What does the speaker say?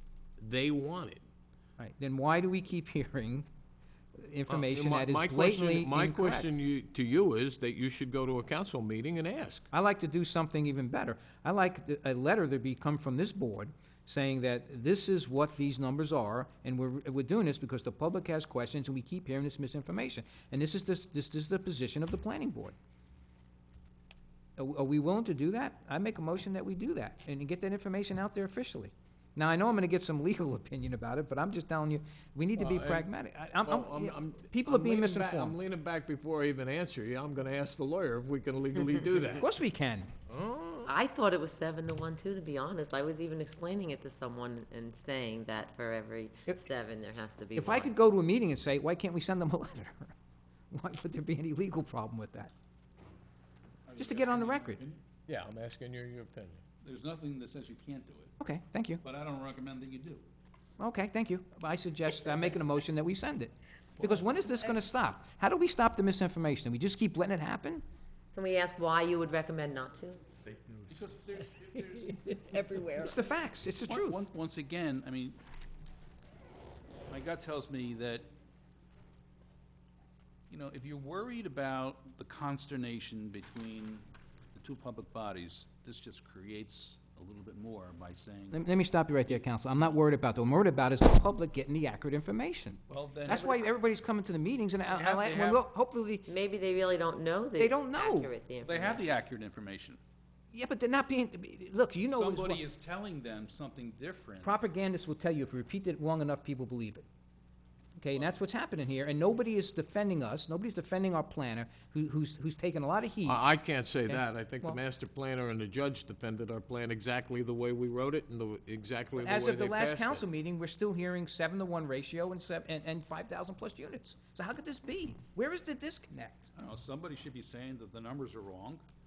they wanted. Right, then why do we keep hearing Uh, information my- that is my question- blatantly My incorrect? question you- to you is that you should go to a council meeting and ask. I like to do something even better. I like th- a letter to be, come from this board saying that this is what these numbers are, and we're, we're doing this because the public has questions and we keep hearing this misinformation. And this is, this, this is the position of the planning board. Are we- are we willing to do that? I make a motion that we do that and get that information out there officially. Now, I know I'm gonna get some legal opinion about it, but I'm just telling you, we need to be Well, and- pragmatic. I- I'm, I'm- Well, I'm- yeah, I'm- people are I'm being leaning back- I'm misinformed. leaning back before I even answer you. I'm gonna ask the lawyer if we can legally do Of that. course we can. I thought it was seven to one too, to be honest. I was even explaining it to someone and saying that for every If- seven, there has to be If I one. could go to a meeting and say, why can't we send them a letter? Why would there be any legal problem with that? Just to get on the record. Yeah, I'm asking you your opinion. There's nothing that says you can't do it, Okay, thank you. but I don't recommend that you do. Okay, thank you. I suggest, I'm making a motion that we send it. Because when is this gonna stop? How do we stop the misinformation? We just keep letting it happen? Can we ask why you would recommend not to? Because there's, there's, everywhere. It's the facts, it's the Once- truth. once- Once again, I mean, my gut tells me that, you know, if you're worried about the consternation between the two public bodies, this just creates a little bit more by saying, Let let me stop you right there, counsel. I'm not worried about that. What I'm worried about is the public getting the accurate information. well, then. That's why everybody's coming to the meetings and I, They have- I- they well, have- hopefully, Maybe they really don't know the They don't know. accurate the They have information. the accurate information. yeah, but they're not being, look, you know. as well- Somebody is telling them something different. propagandists will tell you if you repeat it long enough, people believe it. Okay, and that's what's happening here, and nobody is defending us, nobody's defending our planner, who, who's, who's taken a lot of heat. I, I can't say Okay. that. I think the Well- master planner and the judge defended our plan exactly the way we wrote it and the, exactly the way they As passed of the last it. council meeting, we're still hearing seven to one ratio and seven, and, and five thousand plus units. So how could this be? Where is the disconnect? I don't know, somebody should be saying that the numbers are wrong.